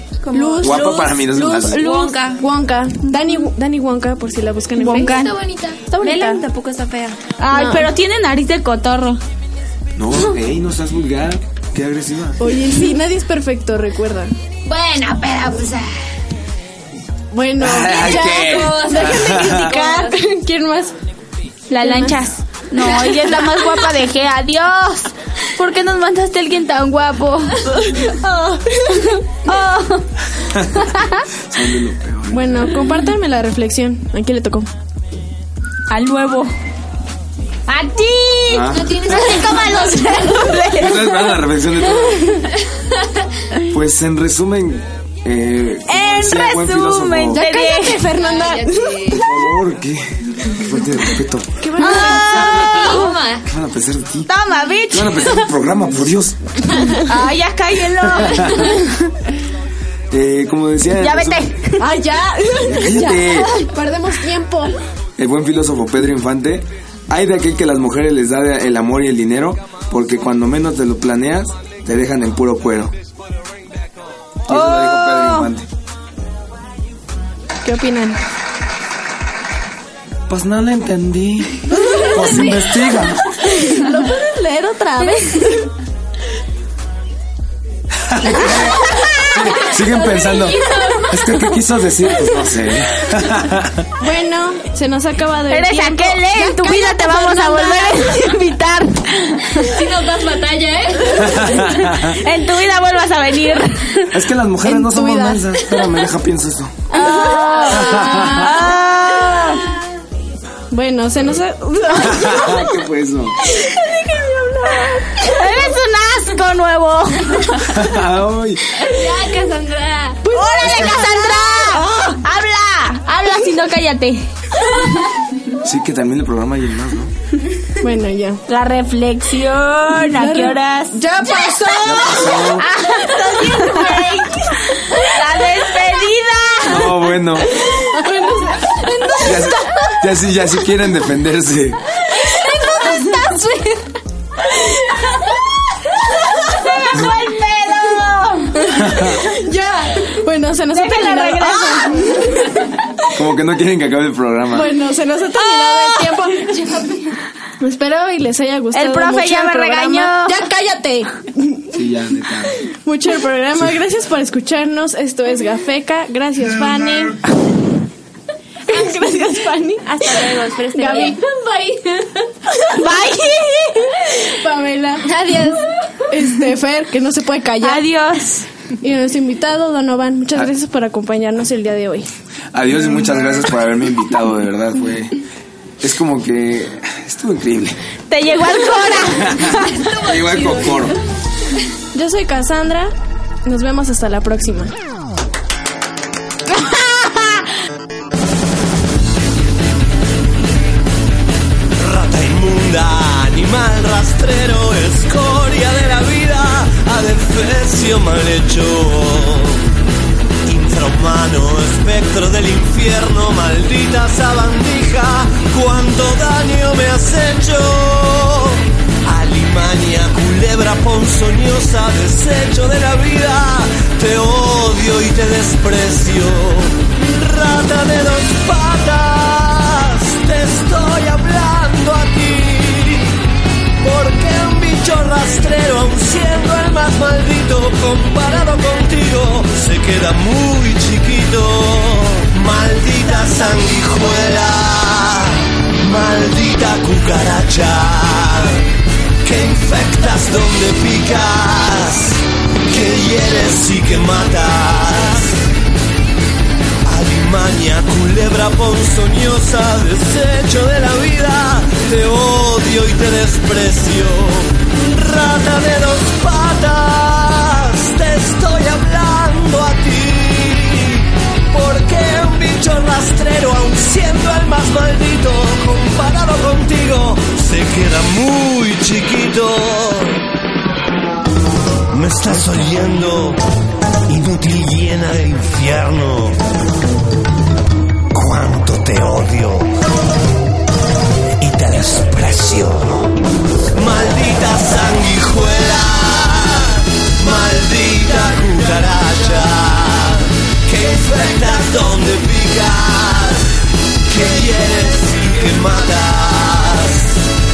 Luz, Guapa Luz, para mí, no se me Luz, hace. Luz, Wonka. Wonka. Dani, Dani Wonka, por si la buscan en Está Wonka. bonita. Está bonita. tampoco está fea. Ay, pero tiene nariz de cotorro. No, ey, no seas vulgar. Qué agresiva. Oye, sí, nadie es perfecto, recuerda. Bueno, pero pues. ah, Bueno, Ay, ya, ¿qué? déjenme criticar. ¿Quién más? Ah. La lanchas. No, ella es la más guapa de G. Adiós. ¿Por qué nos mandaste a alguien tan guapo? Oh. Oh. Son de lo peor. Bueno, compártanme la reflexión. ¿A quién le tocó? Al nuevo. A ti. Ah. No tienes. Toma los verdes. Estoy esperando la reflexión de todo. Pues en resumen. Eh, como decía En el buen filósofo, resumen, te dije- Fernanda. Por favor, que. que Falta de respeto. ¿Qué van a Ah. Toma. ¿Qué van a pensar de ti? Toma, ¿Qué bitch. van a pensar del programa, por Dios? Ay, ya cállelo. eh, como decía... Ya el vete. ¡Ah, ya! ya. Cállate. Ay, perdemos tiempo. el buen filósofo Pedro Infante, hay de aquel que las mujeres les da el amor y el dinero, porque cuando menos te lo planeas, te dejan en puro cuero. Y eso lo dijo Oh. Pedro Infante. ¿Qué opinan? Pues no lo entendí. Pues investiga. ¿Lo puedes leer otra vez? Siguen pensando. Es que, ¿qué quiso decir? Pues no sé. Bueno, se nos acaba de Eres tiempo. aquel, ¿eh? En tu vida te vamos a volver a invitar. Si nos das batalla, ¿eh? En tu vida vuelvas a venir. Es que las mujeres no somos mensas. Espérame, deja, pienso eso. Ah. Bueno, se nos ha... ¿Qué fue eso? Eres un asco nuevo. Ay, Ya, Cassandra. ¡Órale, Cassandra! ¡Habla! Habla, si no, cállate. sí, que también el programa hay más, ¿no? Bueno, ya. La reflexión. ¿A qué horas? ¡Ya pasó! Ah, ¡La despedida! No, bueno. Ya, ya sí, ya sí quieren defenderse. ¡Buen pedo! ¡Ya! Bueno, se nos ha terminado... Como que no quieren que acabe el programa. Bueno, se nos ha terminado el tiempo. Espero y les haya gustado Ah. El profe mucho ya el me programa. regañó. ¡Ya cállate! Sí, ya, neta. Mucho el programa. Gracias por escucharnos. Esto es Gafeca. Gracias, Fanny. Gracias, Fanny. Hasta luego, espero estén Gaby, bien. Pamela, Adiós. este, Fer, que no se puede callar. Adiós. Y nuestro invitado, Donovan, muchas gracias por acompañarnos el día de hoy. Adiós y muchas gracias por haberme invitado, de verdad, fue. Es como que. Estuvo increíble. Te llegó al cora. Igual con coro. Yo soy Cassandra. Nos vemos hasta la próxima. Rata inmunda, animal rastrero, escoria de la vida, adefesio mal hecho. Infrahumano, espectro del infierno, maldita sabandija, cuánto daño me has hecho. Alimania, culebra ponzoñosa, desecho de la vida, te odio y te desprecio. Rata de dos patas, te estoy hablando a ti. Porque un bicho rastrero, aun siendo el más maldito, comparado contigo, se queda muy chiquito. Maldita sanguijuela, maldita cucaracha, que infectas donde picas, que hieres y que matas. Alemania, culebra ponzoñosa, desecho de la vida, te odio y te desprecio. Rata de dos patas, te estoy hablando a ti. Porque un bicho rastrero, aun siendo el más maldito, comparado contigo, se queda muy chiquito. Me estás oyendo, inútil llena de infierno. Cuánto te odio y te desprecio. Maldita sanguijuela, maldita cucaracha, que infectas donde picas, que hieres y que matas.